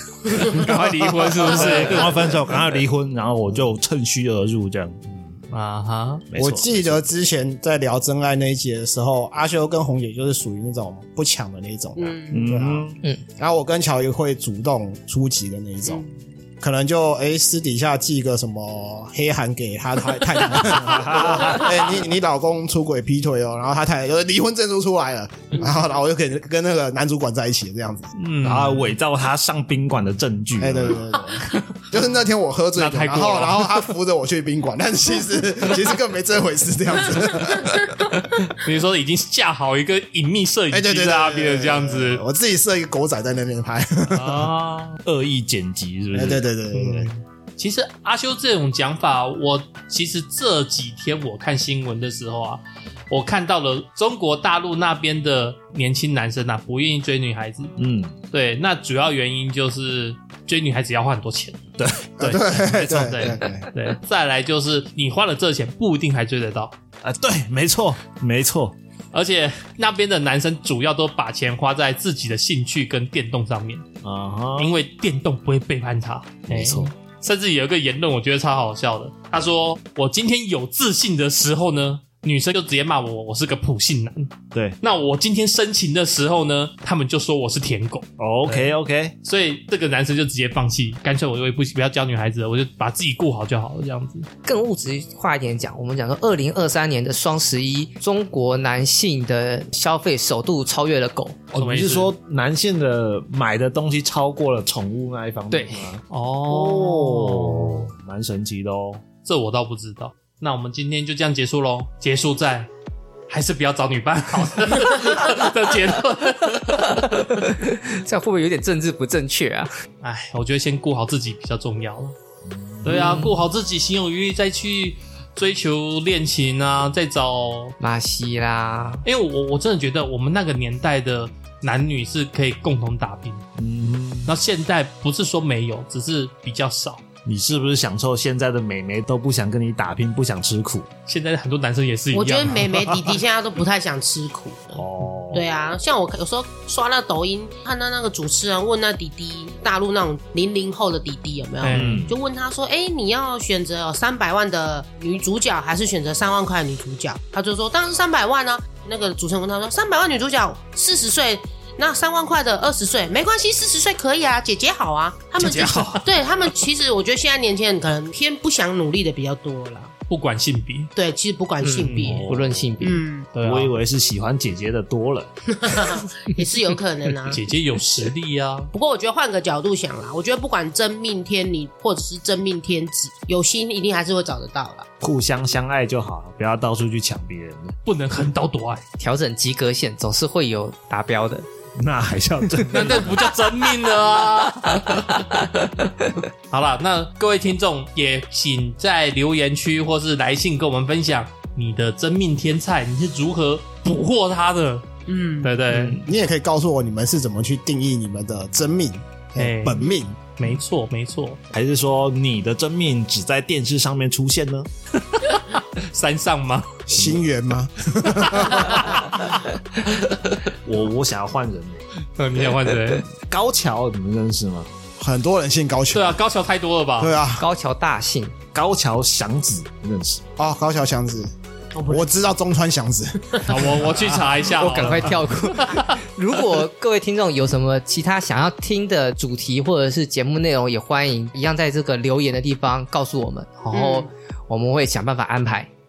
赶快离婚是不嗯 对，是？赶快分手，赶快离婚，然后我就趁虚而入这样。啊哈，没错我记得之前在聊真爱那一集的时候，阿修跟红姐就是属于那种不抢的那一种啊、嗯，嗯对哼啊，然后我跟乔伊会主动出击的那一种，可能就哎私底下寄个什么黑函给他太太太， 哎你你老公出轨劈腿哦，然后他太太就是离婚证书出来了，然后然后我就跟跟那个男主管在一起这样子，嗯然后伪造他上宾馆的证据。哎对对对对，就是那天我喝 醉那酒，太然过后了然后他扶着我去宾馆，但其实 其实更没这回事这样 子，你说已经架好一个隐秘摄哎影对机对在对那对边对了，这样子我自己设一个狗仔在那边拍，啊。恶意剪辑是不哎是？对对对对对，其实啊阿修这种讲法，我其实这几天我看新闻的时候啊，我看到了中国大陆那边的年轻男生啊，不愿意追女孩子。嗯，对，那主要原因就是追女孩子要花很多钱。啊 对对错对对。 对，再来就是你花了这钱不一定还追得到，啊，对，没错，没错，而且那边的男生主要都把钱花在自己的兴趣跟电动上面。啊哈，因为电动不会背叛他。没错哎甚至有一个言论，我觉得超好笑的。他说：“我今天有自信的时候呢，女生就直接骂我我是个普信男；对那我今天深情的时候呢，他们就说我是舔狗。 ，OK OK，所以这个男生就直接放弃，干脆我就不不要教女孩子了，我就把自己顾好就好了，这样子。更务实化一点讲，我们讲说，二零二三年的双十一，中国男性的消费首度超越了狗。 什么哦你意思是说男性的买的东西超过了宠物那一方面对吗？哦，哦，蛮神奇的哦。这我倒不知道。那我们今天就这样结束喽，结束在还是不要找女 伴 好了的结论。”这样会不会有点政治不正确啊？哎，我觉得先顾好自己比较重要了。对啊，顾好自己，心有余力再去追求恋情啊，再找。马西啦，因为我我真的觉得我们那个年代的男女是可以共同打拼，嗯，那现在不是说没有，只是比较少。你是不是享受现在的美眉都不想跟你打拼，不想吃苦？现在很多男生也是一样啊。我觉得美眉弟弟现在都不太想吃苦了。哦，对啊，像我有时候刷那抖音，看到那个主持人问那弟弟，大陆那种零零后的弟弟有没有，嗯就问他说：“哎、你要选择三百万的女主角，还是选择三万块的女主角？”他就说：“当然是三百万啊。”那个主持人问他说：“三百万女主角四十岁。”那三万块的二十岁没关系，四十岁可以啊，姐姐好啊。他们姐姐好，对他们其实我觉得现在年轻人可能偏不想努力的比较多了。不管性别，对，其实不管性别，不论性别，嗯，对啊我以为是喜欢姐姐的多了。 也是有可能啊。姐姐有实力啊，不过我觉得换个角度想啦，我觉得不管真命天女或者是真命天子，有心一定还是会找得到啦。互相相爱就好了，不要到处去抢别人。不能横刀夺爱，调整及格线总是会有达标的。那还叫真 那那不叫真命了啊！ 好啦，那各位听众也请在留言区或是来信跟我们分享你的真命天菜，你是如何捕获他的？嗯，对不对，你也可以告诉我你们是怎么去定义你们的真命、哎本命。没错，没错， 还是说你的真命只在电视上面出现呢？山上吗？心源吗？嗯我我想要换人，呃，你想换谁？高桥你们认识吗？很多人姓高桥，对啊，高桥太多了吧？对啊，高桥大幸，高桥祥子你认识？哦，高桥祥子，哦我知道中川祥子，好，我我去查一下好我了，赶快跳 过。如果各位听众有什么其他想要听的主题或者是节目内容，也欢迎一样在这个留言的地方告诉我们，然后嗯我们会想办法安排